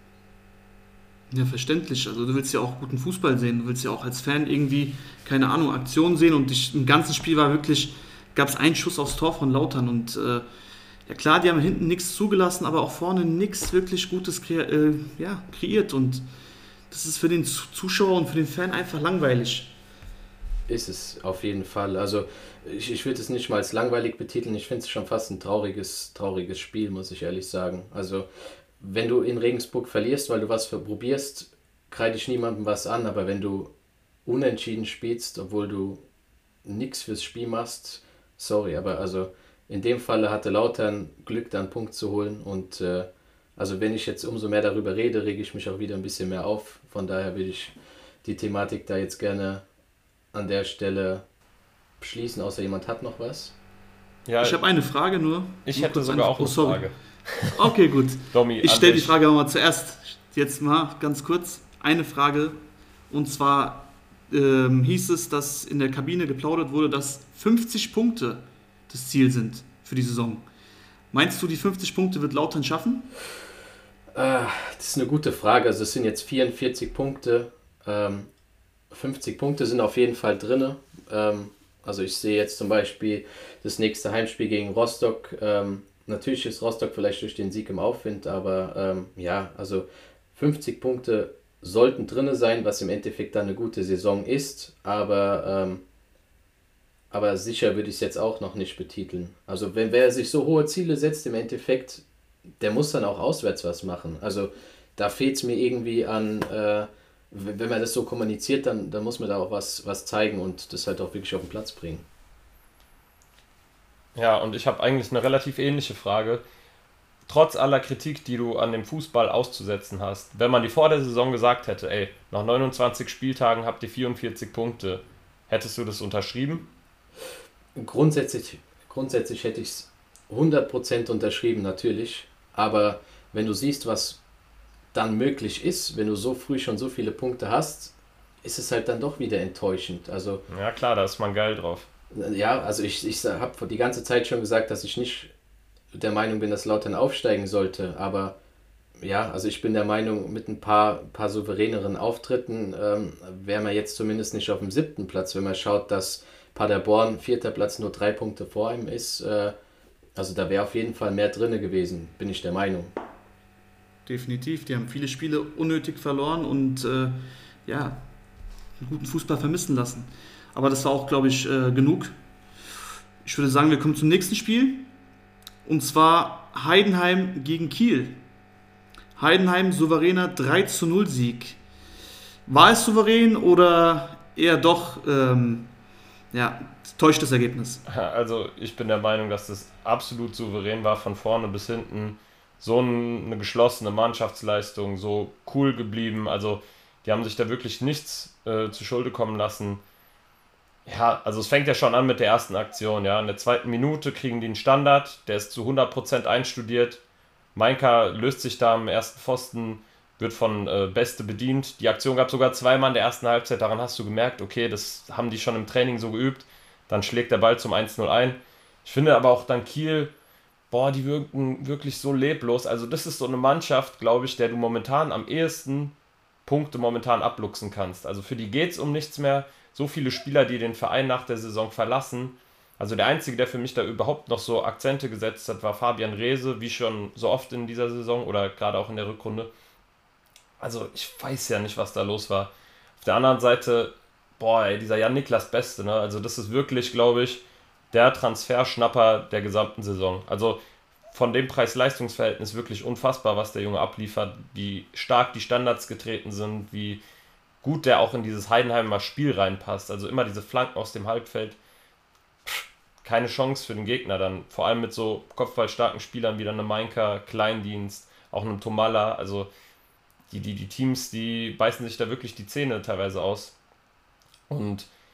Ja, verständlich. Also du willst ja auch guten Fußball sehen. Du willst ja auch als Fan irgendwie, keine Ahnung, Aktionen sehen. Und ich, im ganzen Spiel war wirklich, gab es einen Schuss aufs Tor von Lautern. Und äh, ja klar, die haben hinten nichts zugelassen, aber auch vorne nichts wirklich Gutes kre äh, ja, kreiert. Und das ist für den Zuschauer und für den Fan einfach langweilig. Ist es auf jeden Fall. Also ich, ich würde es nicht mal als langweilig betiteln. Ich finde es schon fast ein trauriges, trauriges Spiel, muss ich ehrlich sagen. Also, wenn du in Regensburg verlierst, weil du was probierst, kreide ich niemandem was an. Aber wenn du unentschieden spielst, obwohl du nichts fürs Spiel machst, sorry, aber also in dem Falle hatte Lautern Glück, da einen Punkt zu holen. Und äh, also, wenn ich jetzt umso mehr darüber rede, rege ich mich auch wieder ein bisschen mehr auf. Von daher will ich die Thematik da jetzt gerne an der Stelle schließen, außer jemand hat noch was. Ja, ich habe eine Frage nur. Ich hätte sogar auch eine oh, Frage. Okay, gut. Domi, ich stelle die Frage mal zuerst. Jetzt mal ganz kurz eine Frage. Und zwar ähm, hieß es, dass in der Kabine geplaudert wurde, dass 50 Punkte das Ziel sind für die Saison. Meinst du, die 50 Punkte wird Lautern schaffen? Äh, das ist eine gute Frage. Also es sind jetzt 44 Punkte. Ähm, 50 Punkte sind auf jeden Fall drin. Ähm, also ich sehe jetzt zum Beispiel das nächste Heimspiel gegen Rostock. Ähm, natürlich ist Rostock vielleicht durch den Sieg im Aufwind, aber ähm, ja, also 50 Punkte sollten drin sein, was im Endeffekt dann eine gute Saison ist. Aber ähm, aber sicher würde ich es jetzt auch noch nicht betiteln. Also wenn wer sich so hohe Ziele setzt, im Endeffekt, der muss dann auch auswärts was machen. Also da fehlt es mir irgendwie an, äh, wenn man das so kommuniziert, dann, dann muss man da auch was, was zeigen und das halt auch wirklich auf den Platz bringen. Ja, und ich habe eigentlich eine relativ ähnliche Frage. Trotz aller Kritik, die du an dem Fußball auszusetzen hast, wenn man die vor der Saison gesagt hätte, ey, nach 29 Spieltagen habt ihr 44 Punkte, hättest du das unterschrieben? Grundsätzlich, grundsätzlich hätte ich es 100% unterschrieben, natürlich. Aber wenn du siehst, was dann möglich ist, wenn du so früh schon so viele Punkte hast, ist es halt dann doch wieder enttäuschend. Also, ja, klar, da ist man geil drauf. Ja, also ich, ich habe die ganze Zeit schon gesagt, dass ich nicht der Meinung bin, dass Lautern aufsteigen sollte. Aber ja, also ich bin der Meinung, mit ein paar, paar souveräneren Auftritten ähm, wären wir jetzt zumindest nicht auf dem siebten Platz, wenn man schaut, dass Paderborn, vierter Platz, nur drei Punkte vor ihm ist. Äh, also da wäre auf jeden Fall mehr drin gewesen, bin ich der Meinung. Definitiv, die haben viele Spiele unnötig verloren und äh, ja, einen guten Fußball vermissen lassen. Aber das war auch, glaube ich, äh, genug. Ich würde sagen, wir kommen zum nächsten Spiel. Und zwar Heidenheim gegen Kiel. Heidenheim souveräner 3 zu 0 Sieg. War es souverän oder eher doch ähm, ja, täuscht das Ergebnis? Also ich bin der Meinung, dass das absolut souverän war, von vorne bis hinten. So eine geschlossene Mannschaftsleistung, so cool geblieben. Also die haben sich da wirklich nichts äh, zu Schulde kommen lassen. Ja, also es fängt ja schon an mit der ersten Aktion. Ja, in der zweiten Minute kriegen die einen Standard, der ist zu 100% einstudiert. Mainka löst sich da am ersten Pfosten, wird von äh, Beste bedient. Die Aktion gab sogar zweimal in der ersten Halbzeit. Daran hast du gemerkt, okay, das haben die schon im Training so geübt. Dann schlägt der Ball zum 1-0 ein. Ich finde aber auch dann Kiel, boah, die wirken wirklich so leblos. Also das ist so eine Mannschaft, glaube ich, der du momentan am ehesten Punkte momentan abluchsen kannst. Also für die geht es um nichts mehr so viele Spieler, die den Verein nach der Saison verlassen. Also der Einzige, der für mich da überhaupt noch so Akzente gesetzt hat, war Fabian Reese, wie schon so oft in dieser Saison oder gerade auch in der Rückrunde. Also ich weiß ja nicht, was da los war. Auf der anderen Seite, boah, ey, dieser Jan Niklas Beste, ne? Also das ist wirklich, glaube ich, der Transferschnapper der gesamten Saison. Also von dem Preis-Leistungs-Verhältnis wirklich unfassbar, was der Junge abliefert, wie stark die Standards getreten sind, wie gut der auch in dieses Heidenheimer Spiel reinpasst. Also immer diese Flanken aus dem Halbfeld. keine Chance für den Gegner dann. Vor allem mit so kopfballstarken Spielern wie dann eine Mainka, Kleindienst, auch einem Tomalla. Also die, die, die Teams, die beißen sich da wirklich die Zähne teilweise aus. Und